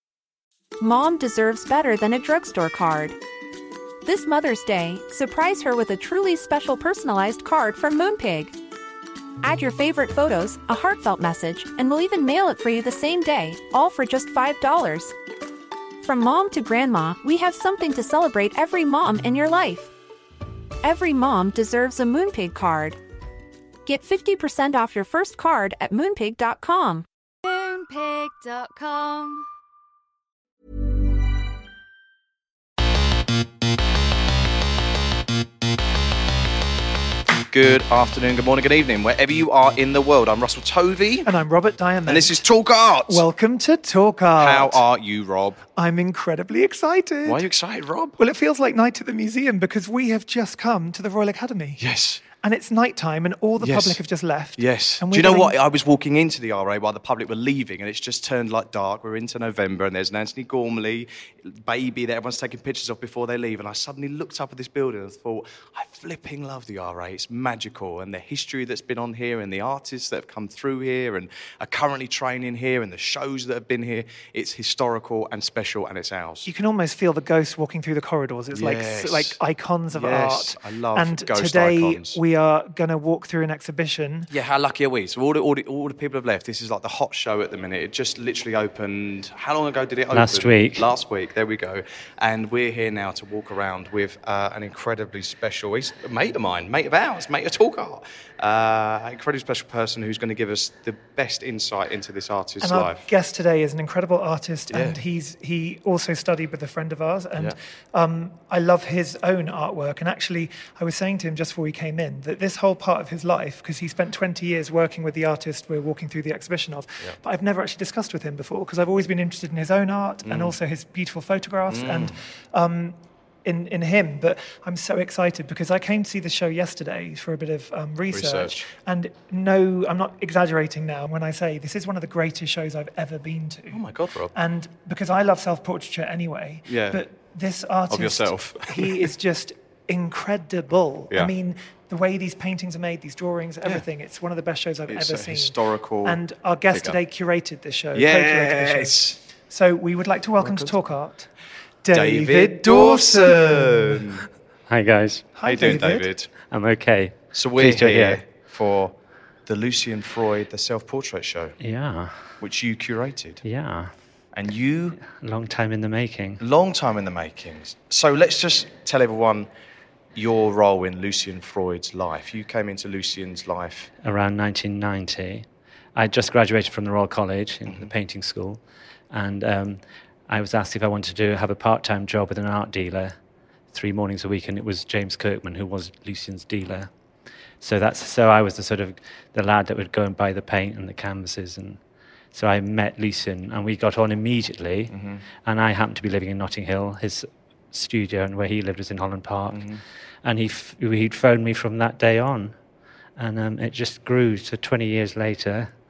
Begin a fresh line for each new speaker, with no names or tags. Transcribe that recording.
Mom deserves better than a drugstore card. This Mother's Day, surprise her with a truly special personalized card from Moonpig. Add your favorite photos, a heartfelt message, and we'll even mail it for you the same day, all for just $5. From mom to grandma, we have something to celebrate every mom in your life. Every mom deserves a Moonpig card. Get 50% off your first card at moonpig.com.
Moonpig.com.
Good afternoon, good morning, good evening, wherever you are in the world. I'm Russell Tovey,
And I'm Robert Diamond.
and this is Talk Art.
Welcome to Talk Art.
how are you, Rob?
I'm incredibly excited.
Why are you excited, Rob?
Well, it feels like night at the museum because we have just come to the Royal Academy.
Yes,
And it's night time and all the
Yes.
public have just left.
yes.
And
Do you
we're
know what?
going-
I was walking into the RA while the public were leaving, and it's just turned like dark. We're into November, and there's an Anthony Gormley baby that everyone's taking pictures of before they leave. And I suddenly looked up at this building and thought, I flipping love the RA. It's magical, and the history that's been on here, and the artists that have come through here, and are currently training here, and the shows that have been here. It's historical and special, and it's ours.
You can almost feel the ghosts walking through the corridors. It's like
Yes.
like icons of
Yes,
art.
I love
And
ghost
today
icons.
we are going to walk through an exhibition.
Yeah, how lucky are we? So all the, all the all the people have left. This is like the hot show at the minute. It just literally opened. How long ago did it open?
Last week.
Last week. There we go. And we're here now to walk around with uh, an incredibly special he's a mate of mine, mate of ours, mate of Talk Art. Uh, an incredibly special person who's going to give us the best insight into this artist's
And our
life.
guest today is an incredible artist,
Yeah.
and he's he also studied with a friend of ours, and
Yeah.
um, I love his own artwork. And actually, I was saying to him just before we came in that this whole part of his life, because he spent 20 years working with the artist we're walking through the exhibition of, but I've never actually discussed with him before because I've always been interested in his own art and
Mm.
also his beautiful photographs and. Um, in, in him, but I'm so excited because I came to see the show yesterday for a bit of um,
Research.
research, and no, I'm not exaggerating now when I say this is one of the greatest shows I've ever been to.
oh my God, Rob.
And because I love self portraiture anyway,
Yeah.
but this artist.
yourself.
he is just incredible.
Yeah.
I mean, the way these paintings are made, these drawings, everything, it's one of the best shows I've
It's
ever
a
seen.
historical
And our guest
figure.
today curated this show. co-curated the show.
yes, Oh
So we would like to welcome to Talk Art David,
David
Dawson.
Dawson.
Hi guys,
How you doing, David?
I'm okay.
So we're
Pleased you're
here for the Lucian Freud, the self-portrait show.
Yeah,
which you curated.
yeah.
And you,
Long time in the making.
long time in the makings. So let's just tell everyone your role in Lucian Freud's life. You came into Lucian's life.
Around 1990, I just graduated from the Royal College in the painting school, and um, I was asked if I wanted to have a part-time job with an art dealer, three mornings a week, and it was James Kirkman who was Lucian's dealer. So that's so I was the sort of the lad that would go and buy the paint and the canvases and. So I met Lucian and we got on immediately. And I happened to be living in Notting Hill. His studio and where he lived was in Holland Park. And he f- he'd phoned me from that day on. And um, it just grew to 20 years later.